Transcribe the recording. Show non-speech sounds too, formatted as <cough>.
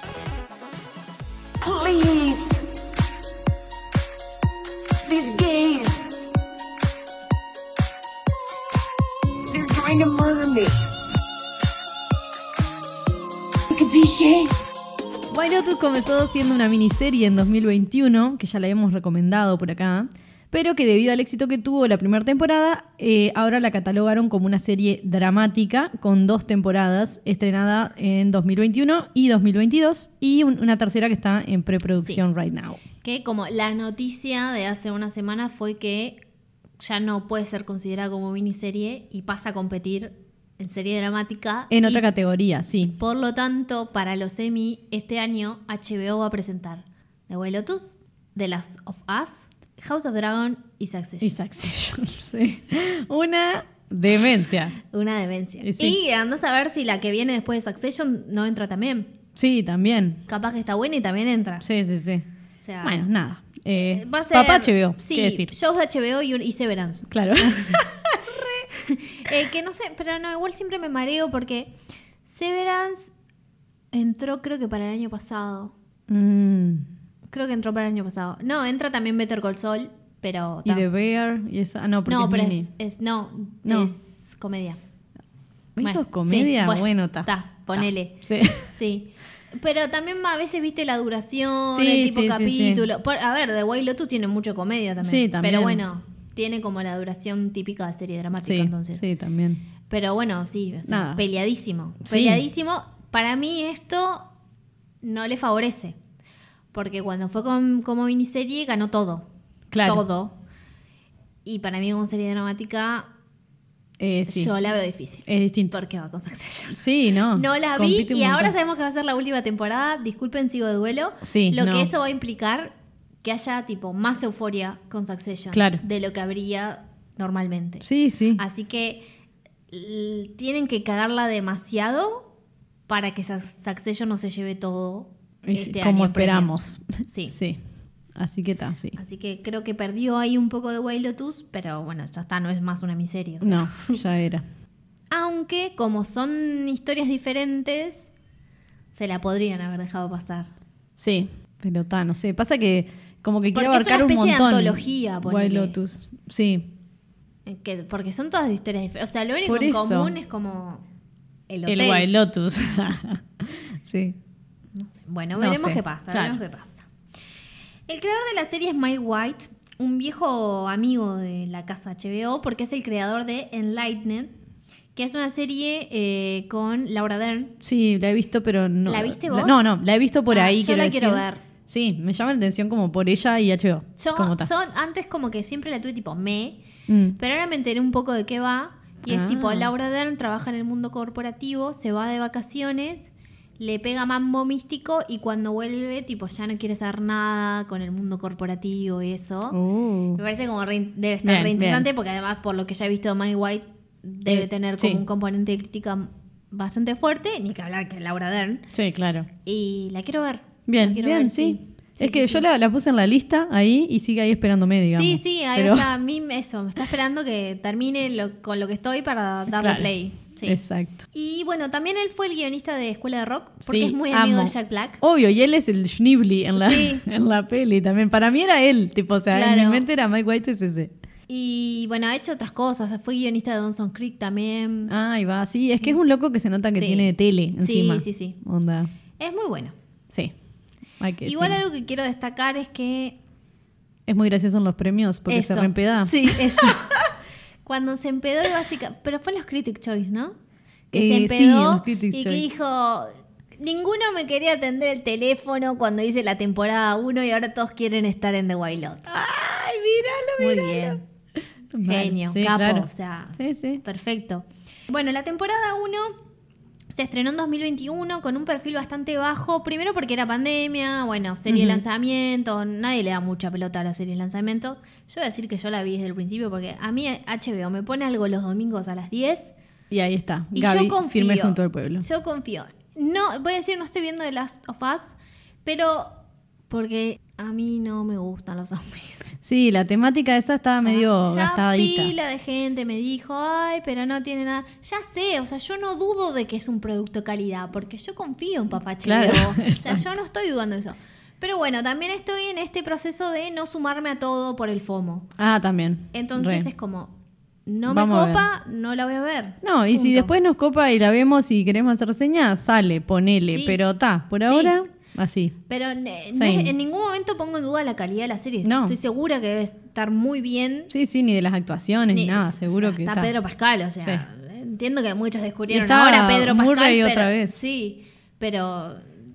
Please. These gays. They're trying to murder me. Capiche? White Lotus comenzó siendo una miniserie en 2021, que ya la hemos recomendado por acá, pero que debido al éxito que tuvo la primera temporada, eh, ahora la catalogaron como una serie dramática con dos temporadas, estrenada en 2021 y 2022, y un- una tercera que está en preproducción right now. Que como la noticia de hace una semana fue que ya no puede ser considerada como miniserie y pasa a competir en serie dramática. En Y, otra categoría, sí. Por lo tanto, para los Emmy, este año HBO va a presentar The White Lotus, The Last of Us, House of Dragon y Succession. Y Succession, <laughs> sí. Una demencia. Una demencia. Y sí. Y andás a ver si la que viene después de Succession no entra también. Sí, también. Capaz que está buena y también entra. Sí, sí, sí. O sea, bueno, nada. Eh, Va a ser- papá HBO, sí, ¿qué decir? shows de HBO y, un- y Severance. Claro. Eh, que no sé, pero no, igual siempre me mareo porque Severance entró creo que para el año pasado. <laughs> Mm, Creo que entró para el año pasado. No, entra también Better Call Saul, pero... y ta- The Bear y esa. Ah, no, porque no, es pero mini. es, es- no, No. es comedia. ¿Me Bueno, hizo sí, comedia? bueno, bueno, está. ta, ponele. Sí. Sí. Pero también a veces viste la duración, Sí, el tipo sí, sí, capítulo. Por- a ver, The Way Lotus tiene mucho comedia también. Sí, también. Pero bueno, tiene como la duración típica de serie dramática Sí, entonces. sí, también. Pero bueno, sí, o sea, Nada. peleadísimo. Sí. Peleadísimo. Para mí esto no le favorece. Porque cuando fue con- como miniserie ganó todo. Claro. Todo. Y para mí como serie dramática Eh, sí. yo la veo difícil. Es distinto. Porque va con Succession. Sí, no. No la vi compite un y ahora montón. sabemos que va a ser la última temporada. Disculpen, sigo de duelo. Sí, lo no. que eso va a implicar que haya tipo más euforia con Succession Claro. de lo que habría normalmente. Sí, sí. Así que l- tienen que cagarla demasiado para que Sus- Succession no se lleve todo Y sí, este como año esperamos. premios. <laughs> Sí. Sí. Así que está, sí. Así que creo que perdió ahí un poco de Wild Lotus, pero bueno, ya está, no es más una miseria. o sea. <laughs> No, ya era. Aunque, como son historias diferentes, se la podrían haber dejado pasar. Sí, pero está, no sé. Pasa que como que quiere Porque es una abarcar un especie de montón. antología, White ponele. Lotus. Sí. Eh, que- porque son todas historias diferentes. O sea, lo único Por en eso. común es como el hotel. El Wild Lotus. <laughs> sí. Bueno, No veremos sé, qué pasa, claro. veremos qué pasa. El creador de la serie es Mike White, un viejo amigo de la casa HBO, porque es el creador de Enlightened, que es una serie eh, con Laura Dern. Sí, la he visto, pero no. ¿La viste vos? No, no, la he visto por Ah, ahí. yo quiero la decir. quiero ver. Sí, me llama la atención como por ella y HBO. Yo, como tal. yo antes como que siempre la tuve tipo me, Mm. pero ahora me enteré un poco de qué va. Y es Ah. tipo, Laura Dern trabaja en el mundo corporativo, se va de vacaciones, le pega mambo místico y cuando vuelve, tipo, ya no quiere saber nada con el mundo corporativo y eso. Uh. Me parece como re- debe estar Bien, re interesante bien. porque además por lo que ya he visto de Mike White debe Eh, tener sí. como un componente de crítica bastante fuerte, ni que hablar que Laura Dern. Sí, claro. Y la quiero ver. Bien, La quiero bien, ver, sí. Sí, es sí, que sí. yo la, la puse en la lista ahí y sigue ahí esperándome, digamos. Sí, sí, ahí Pero- está. A mí me- eso, me está esperando que termine lo- con lo que estoy para darle Claro. play. Sí. Exacto. Y bueno, también él fue el guionista de Escuela de Rock porque Sí, es muy amigo amo. de Jack Black. Obvio, y él es el Schnibli en la, Sí. <laughs> en la peli también. Para mí era él, tipo, o sea, en Claro. mi mente era Mike White es ese. Y bueno, ha hecho otras cosas. Fue guionista de Dawson's Creek también. Ah, Ahí va, sí, es que es un loco que se nota que Sí. tiene tele Sí, encima. sí, sí. Onda. Es muy bueno. Sí. Hay Ah. que Igual decirlo. algo que quiero destacar es que Es muy gracioso en los premios porque se Eso. reempeda. Sí, <laughs> eso. Cuando se empedó y básicamente. Pero fue en los Critic Choice, ¿no? Que se Eh, sí, en empedó los Critic y que Choice. dijo. Ninguno me quería atender el teléfono cuando hice la temporada 1 y ahora todos quieren estar en The Wild Lotus. Ay, míralo, Muy bien. Mal. Genio, Sí, capo, claro. o sea. Sí, sí. Perfecto. Bueno, la temporada 1 se estrenó en 2021 con un perfil bastante bajo. Primero porque era pandemia, bueno, serie de lanzamiento. Nadie le da mucha pelota a la serie de lanzamiento. Yo voy a decir que yo la vi desde el principio porque a mí HBO me pone algo los domingos a las 10 Y ahí está. y Gaby, yo confío. firme junto al pueblo. Yo confío. No, voy a decir, no estoy viendo The Last of Us, pero porque a mí no me gustan los zombies. Sí, la temática esa está medio ya gastadita. pila de gente me dijo, ay, pero no tiene nada. Ya sé, o sea, yo no dudo de que es un producto de calidad, porque yo confío en Papá Claro, <laughs> Chelo. o sea, exacto. yo no estoy dudando de eso. Pero bueno, también estoy en este proceso de no sumarme a todo por el FOMO. Ah, también. Entonces Re. es como, no Vamos a me copa, no la voy a ver. No, y si Punto. después nos copa y la vemos y queremos hacer señas, sale, ponele. Sí. Pero ta, por Sí. ahora, así. Pero eh, no Same. es- en ningún momento pongo en duda la calidad de la serie. No. Estoy segura que debe estar muy bien. Sí, sí, ni de las actuaciones, ni Ni- nada, o sea, seguro que está. está. Pedro Pascal, o sea, Sí. entiendo que muchos descubrieron Y estaba ahora Pedro Pascal. Murray pero- otra vez. Sí, pero